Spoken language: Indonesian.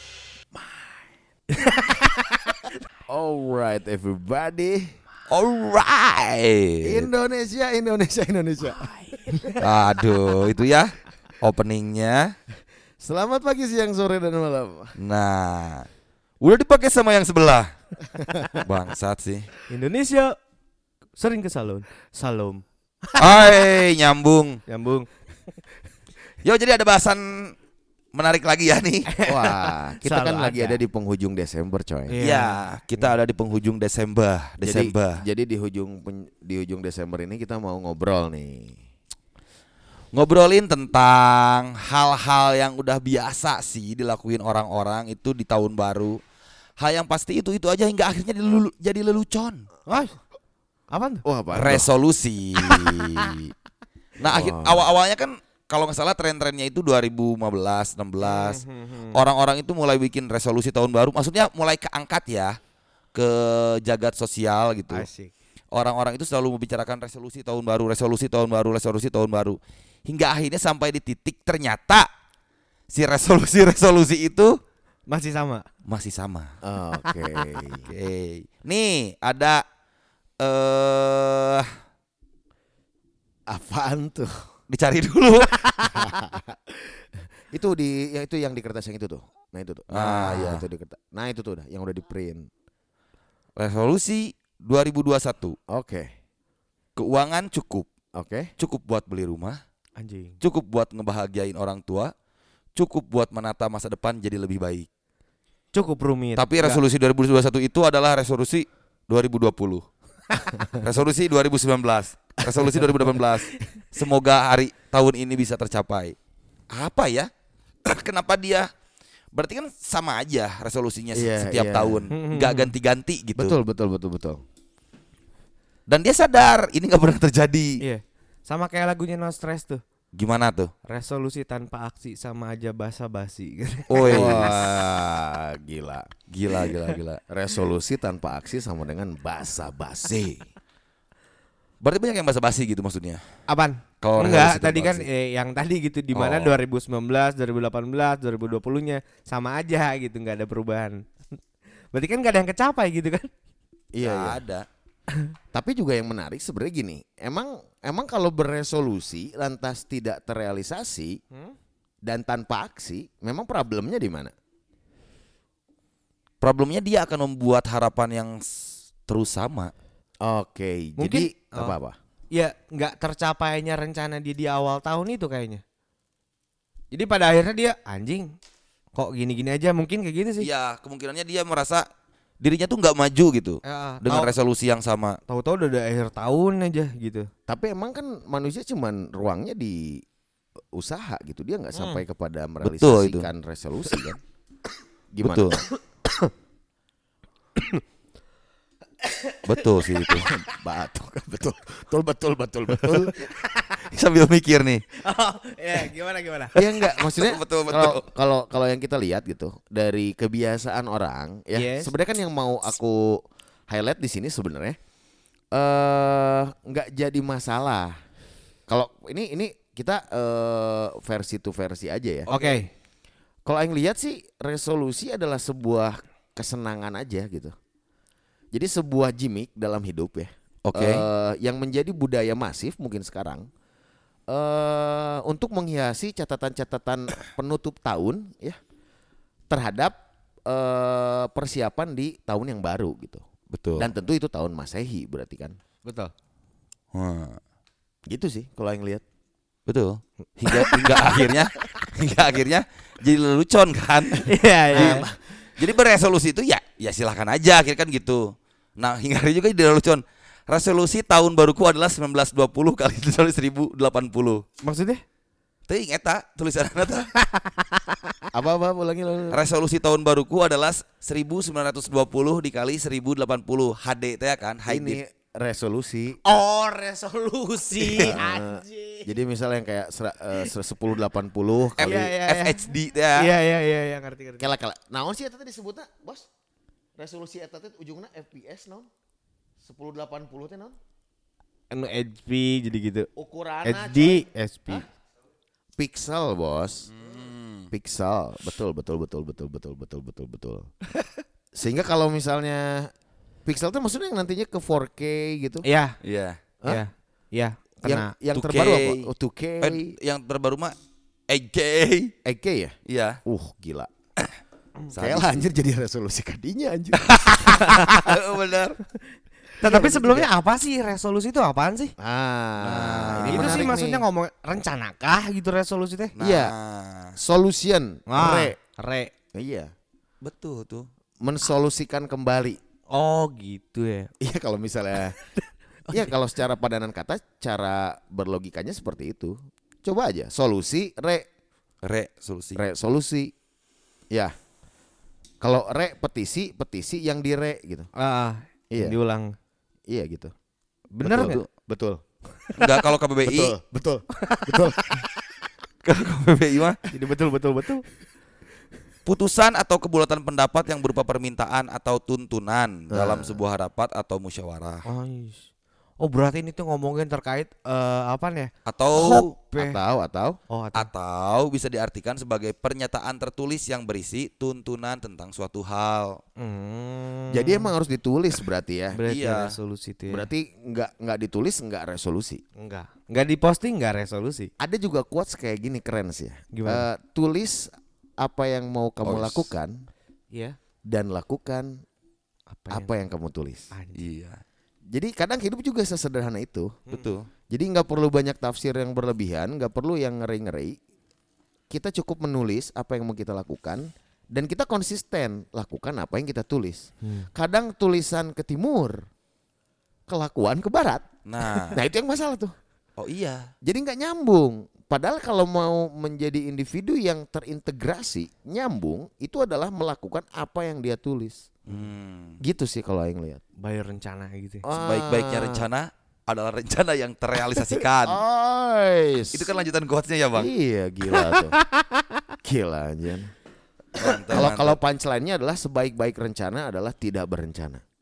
mind. Alright everybody, Alright. Indonesia, Indonesia, Indonesia. Aduh, itu ya openingnya. Selamat pagi, siang, sore, dan malam. Nah, udah dipakai sama yang sebelah. Bangsat sih. Indonesia sering ke salon. Salom. Hai, nyambung. Nyambung. Yo, jadi ada bahasan menarik lagi ya nih. Wah, kita kan Selalu lagi ada. ada di penghujung Desember, coy. Iya. Ya, kita ada di penghujung Desember. Desember. Jadi, jadi di hujung pen- di hujung Desember ini kita mau ngobrol nih. Ngobrolin tentang hal-hal yang udah biasa sih dilakuin orang-orang itu di tahun baru. Hal yang pasti itu itu aja hingga akhirnya dilulu- jadi lelucon. Wah. Apaan tuh? Wah, Oh, apa? resolusi. nah, akhir awal-awalnya kan kalau nggak salah tren-trennya itu 2015, 16. Hmm, Orang-orang itu mulai bikin resolusi tahun baru, maksudnya mulai keangkat ya ke jagat sosial gitu. Asik. Orang-orang itu selalu membicarakan resolusi tahun baru, resolusi tahun baru, resolusi tahun baru. Hingga akhirnya sampai di titik ternyata si resolusi-resolusi itu Masih sama. masih sama. Oke. Oke. Nih, ada eh Apaan tuh? dicari dulu. Itu di ya itu yang di kertas yang itu tuh. Nah, itu tuh. Ah. Nah, ya itu di kertas. Nah, itu tuh udah yang udah di-print. Resolusi 2021 Oke. Keuangan cukup Oke. Cukup buat beli rumah Anjing. Cukup buat ngebahagiain orang tua Cukup buat menata masa depan jadi lebih baik Cukup Gitu. rumit. Tapi resolusi 2021 itu adalah resolusi 2020 Resolusi 2019 Resolusi 2018 Semoga hari tahun ini bisa tercapai Apa ya? Kenapa dia Berarti kan sama aja resolusinya se- Iya, setiap iya. tahun Nggak ganti-ganti gitu Betul, betul, betul, betul. Dan dia sadar ini nggak pernah terjadi Iya. Sama kayak lagunya No Stress tuh. Gimana tuh? Resolusi tanpa aksi sama aja basa-basi. Oh Wah, gila. Gila, gila, gila. Resolusi tanpa aksi sama dengan basa-basi. Berarti banyak yang basa-basi gitu maksudnya. Apaan? Kalau Enggak, resolusi tadi tanpa kan aksi. eh, yang tadi gitu di mana Oh. 2019, 2018, 2020-nya sama aja gitu, nggak ada perubahan. Berarti kan nggak ada yang kecapai gitu kan? Iya, Nggak iya. ada. Tapi juga yang menarik sebenarnya gini, emang emang kalau beresolusi lantas tidak terrealisasi dan tanpa aksi, memang problemnya di mana? Problemnya dia akan membuat harapan yang s- terus sama. Oke, jadi Mungkin- oh. apa apa? ya nggak tercapainya rencana dia di awal tahun itu kayaknya. Jadi pada akhirnya dia anjing kok gini-gini aja mungkin kayak gitu sih. Iya, kemungkinannya dia merasa dirinya tuh nggak maju gitu Ya, dengan tau- resolusi yang sama. tahu-tahu udah, udah akhir tahun aja gitu. Tapi emang kan manusia cuman ruangnya di usaha gitu, dia nggak sampai kepada merealisasikan resolusi kan? Gimana? Betul. betul sih itu. Batuk, betul, betul, betul, betul, betul. Sambil mikir nih. Oh, ya gimana gimana? Iya enggak, maksudnya Betul, betul. kalau kalau kalau yang kita lihat gitu dari kebiasaan orang ya. Yes. Sebenarnya kan yang mau aku highlight di sini sebenarnya eh nggak jadi masalah. Kalau ini ini kita eh versi to versi aja ya. Oke. Kalau yang lihat sih resolusi adalah sebuah kesenangan aja gitu. Jadi sebuah gimmick dalam hidup ya. Oke. Eh, yang menjadi budaya masif mungkin sekarang eh untuk menghiasi catatan-catatan penutup tahun ya terhadap eh persiapan di tahun yang baru gitu. Betul. Dan tentu itu tahun Masehi berarti kan. Betul. Hmm. Gitu sih kalau yang lihat. Betul. Hingga hingga akhirnya hingga akhirnya jadi lelucon kan. Iya, iya. Jadi beresolusi itu ya ya silahkan aja akhirnya kan gitu. Nah hingga hari juga jadi lelucon. Resolusi tahun baruku adalah 1920 kali tulis 1080. Maksudnya? Teuing eta tulisan eta. Apa apa ulangi ulangi. Resolusi tahun baruku adalah 1920 dikali 1080 HD itu ya kan high ini def. resolusi. Oh, resolusi Iya, anjing. Jadi misalnya yang kayak sera- eh, ser- 1080 kali Iya, iya, iya. FHD itu ya. Iya, iya, iya, iya, ngerti ngerti. Kela kela. Naon sih eta teh disebutna, Bos? Resolusi eta teh ujungna FPS naon? 1080 teh naon? Anu HP jadi gitu. Ukuranna HD, SP. Eh, pixel, Bos. Hmm. Pixel. Betul, betul, betul, betul, betul, betul, betul, betul. Sehingga kalau misalnya pixel tuh maksudnya yang nantinya ke 4K gitu. Iya, Iya. iya. Iya, yang kena. yang 2K. terbaru apa? Oh, 2K. Eh, yang terbaru mah 8K. 8K ya? Iya. Uh, gila. Kayak lah anjir jadi resolusi kadinya anjir. Benar. Tapi sebelumnya apa sih resolusi itu apaan sih? Nah, Ah, itu sih menarik maksudnya nih. ngomong rencanakah gitu resolusi teh? Nah, Iya. solution. Wah, Re. re. Iya. Betul tuh. Mensolusikan kembali. Oh gitu ya. Iya kalau misalnya Iya kalau secara padanan kata cara berlogikanya seperti itu. Coba aja solusi re Resolusi. re solusi. Ya. Kalau re petisi, petisi yang di re gitu. Ah, Iya. diulang. Iya gitu. Bener betul, nggak? betul. Enggak kalau KBBI, Betul, betul. Betul. kalau KBBI mah Jadi betul betul betul. putusan atau kebulatan pendapat yang berupa permintaan atau tuntunan dalam sebuah rapat atau musyawarah Oh, is. oh berarti ini tuh ngomongin terkait eh apa nih? ya. atau Atau atau Oh, atau. atau bisa diartikan sebagai pernyataan tertulis yang berisi tuntunan tentang suatu hal. Hmm. jadi emang harus ditulis berarti ya. berarti iya. resolusi itu. ya. Berarti nggak nggak ditulis nggak resolusi. enggak. Enggak diposting enggak resolusi. Ada juga quotes kayak gini keren sih ya. Gimana? Eh, tulis apa yang mau kamu Ois. lakukan Iya. dan lakukan Apa? apa yang kamu tulis. Anjing. Iya, Jadi kadang hidup juga sesederhana itu. betul. Jadi nggak perlu banyak tafsir yang berlebihan, nggak perlu yang ngeri-ngeri. Kita cukup menulis apa yang mau kita lakukan dan kita konsisten lakukan apa yang kita tulis. Hmm, Kadang tulisan ke timur, kelakuan ke barat. Nah, Nah itu yang masalah tuh. oh iya, Jadi nggak nyambung. Padahal kalau mau menjadi individu yang terintegrasi, nyambung itu adalah melakukan apa yang dia tulis. Hmm. Gitu sih kalau yang lihat. Bayar rencana gitu. Ah. ya. sebaik-baiknya rencana adalah rencana yang terrealisasikan. Ois. Itu kan lanjutan quotesnya ya bang. Oh. Iya gila tuh. gila anjir. Mantap, Kalau mantap. kalau punchline-nya adalah sebaik-baik rencana adalah tidak berencana.